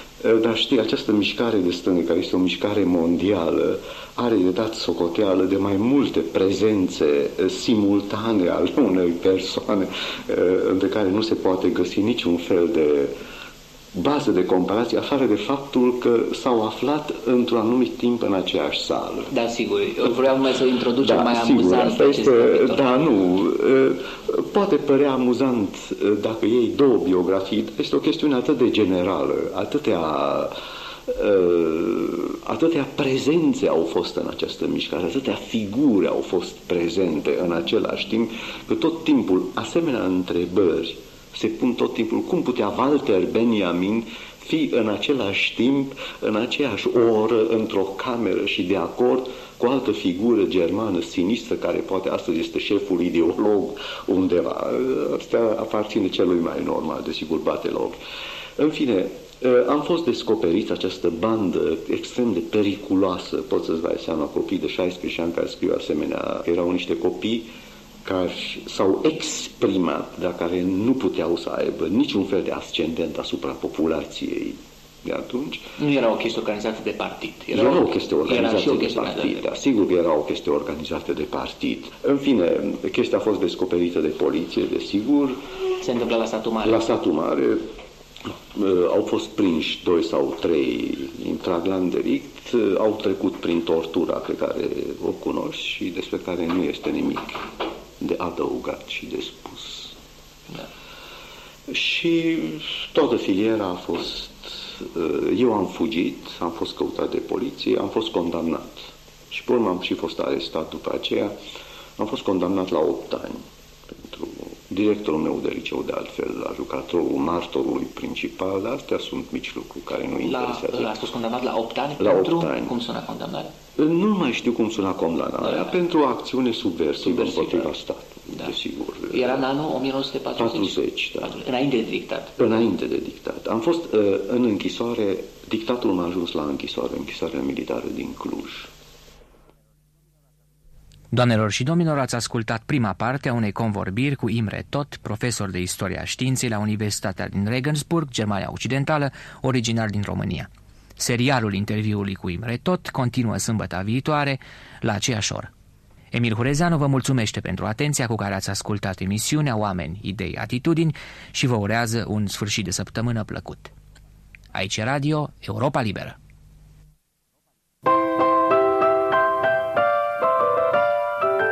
Dar știi, această mișcare de stânga, care este o mișcare mondială, are de dat socoteală de mai multe prezențe simultane ale unei persoane între care nu se poate găsi niciun fel de bază de comparație, afară de faptul că s-au aflat într-un anumit timp în aceeași sală. Da, sigur. Eu vreau mai să introducem da, mai sigur, amuzant asta este, Da, nu. Poate părea amuzant dacă iei două biografii, este o chestiune atât de generală, atâtea atâtea prezențe au fost în această mișcare, atâtea figuri au fost prezente în același timp, că tot timpul asemenea întrebări se pun tot timpul cum putea Walter Benjamin fi în același timp, în aceeași oră, într-o cameră și de acord cu o altă figură germană sinistră, care poate astăzi este șeful ideolog undeva. Asta aparține celui mai normal, desigur, bate la ochi. În fine, am fost descoperit această bandă extrem de periculoasă, poți să-ți dai seama, copii de 16 ani care scriu asemenea, erau niște copii care s-au exprimat, dar care nu puteau să aibă niciun fel de ascendent asupra populației de atunci. Nu era o chestie organizată de partid. Era, era o chestie organizată era o chestie de partid, de... dar sigur că era o chestie organizată de partid. În fine, chestia a fost descoperită de poliție, desigur. Se întâmplă la satul mare. La satul mare, uh, au fost prinși doi sau trei în delict, uh, au trecut prin tortura pe care o cunoști și despre care nu este nimic de adăugat și de spus. Da. Și toată filiera a fost... Uh, eu am fugit, am fost căutat de poliție, am fost condamnat. Și pe urmă am și fost arestat după aceea. Am fost condamnat la 8 ani pentru directorul meu de liceu, de altfel, a jucat rolul martorului principal, dar astea sunt mici lucruri care nu interesează. La, a fost condamnat la 8 ani? La pentru 8 ani. Cum suna condamnarea? Nu mai știu cum suna condamnarea, da, pentru o acțiune subversivă împotriva statului, da. desigur. Era în anul 1940? 40, da. Înainte de dictat? Înainte de dictat. Am fost uh, în închisoare, dictatul m-a ajuns la închisoare, închisoarea militară din Cluj. Doamnelor și domnilor, ați ascultat prima parte a unei convorbiri cu Imre Tot, profesor de istoria științei la Universitatea din Regensburg, Germania Occidentală, originar din România. Serialul interviului cu Imre Tot continuă sâmbătă viitoare la aceeași oră. Emil Hurezeanu vă mulțumește pentru atenția cu care ați ascultat emisiunea Oameni, Idei, Atitudini și vă urează un sfârșit de săptămână plăcut. Aici Radio Europa Liberă.